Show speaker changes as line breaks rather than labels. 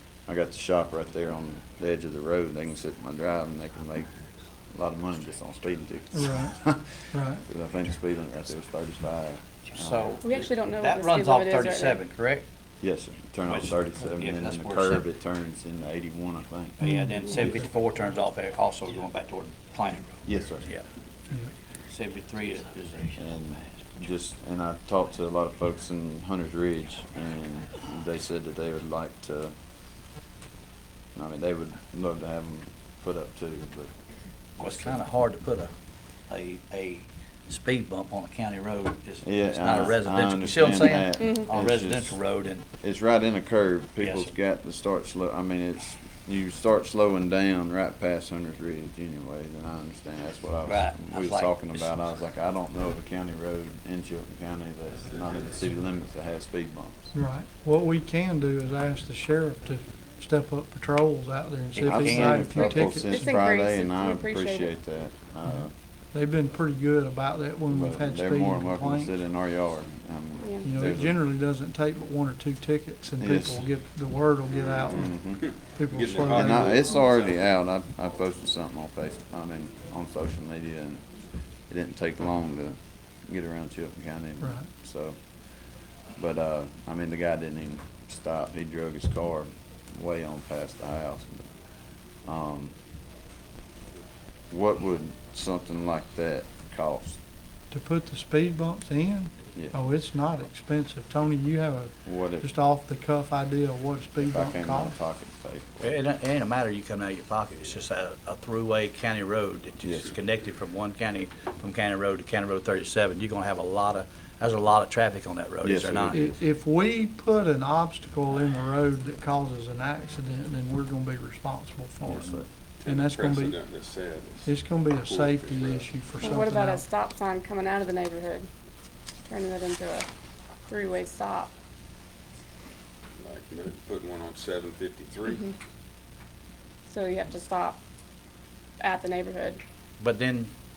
I got the shop right there on the edge of the road, they can sit in my drive and they can make a lot of money just on speeding tickets.
Right. Right.
Cause I think the speed limit right there was thirty-five.
So
We actually don't know what
that
the speed
runs off
limit is right now.
thirty-seven, correct?
Yes, sir, turn off
Which-
thirty-seven,
yeah,
and
that's
then the
where
curb,
it's
it turns into eighty-one, I think.
Mm-hmm.
Yeah, then seven fifty-four turns off there, also going back toward Plain
Yes, sir.
Road. Yeah.
Mm-hmm.
Seventy-three is, is
and just and I talked to a lot of folks in Hunter's Ridge, and they said that they would like to. I mean, they would love to have them put up too, but
Well, it's kind of hard to put a, a, a speed bump on a county road. It's,
Yeah,
it's not
I-
a
I
residential, you see what I'm
understand
saying?
that.
On a
It's just-
residential road and,
it's right in a curve. People's
sir.
got to start slow. I mean, it's you start slowing down right past Hunter's Ridge, anyways. And I understand that's what I was,
Right. I
we
was
was
like-
talking about. I was like, I don't know of a county road in Chilton County that's not in the city limits that has speed bumps.
Right. What we can do is ask the sheriff to step up patrols out there and see if
I've
he's
seen
got
a
a few
couple
tickets.
since
It's increased.
Friday, and I
We appreciate it.
appreciate that. Uh,
They've been pretty good about that when Mm-hmm. we've
But
had
they're
speeding
more than welcome to
complaints.
sit in our yard. Um,
Yeah.
You know,
there's
it
a-
generally doesn't take but one or two tickets and
Yes. Mm-hmm.
people will get, the word will get out and people will slow
And I,
down.
it's already out. I, I posted something on Facebook, I mean, on social media and it didn't take long to get around Chilton County.
Right.
So, but, uh, I mean, the guy didn't even stop. He drug his car way on past the house. But, Um, what would something like that cost?
To put the speed bumps in,
Yeah.
oh, it's not expensive. Tony, you have a
What if,
just off the cuff idea of what a speed
if I
bump
came out
costs?
of pocket pay?
it ain't, it ain't a matter you coming out of your pocket. It's just a, a throughway county road that
Yes,
is
sir.
connected from one county, from county road to county road thirty-seven. You're gonna have a lot of, there's a lot of traffic on that road,
Yes,
is there
sir.
not?
If, if we put an obstacle in the road that causes an accident, then we're gonna be responsible for
Yes, sir.
it. And that's gonna be,
precedent that said it's-
it's gonna be a safety issue for
Well, what
something
about a
else.
stop sign coming out of the neighborhood? Turning that into a three-way stop.
like, you know, putting one on seven fifty-three.
So you have to stop at the neighborhood.
But then,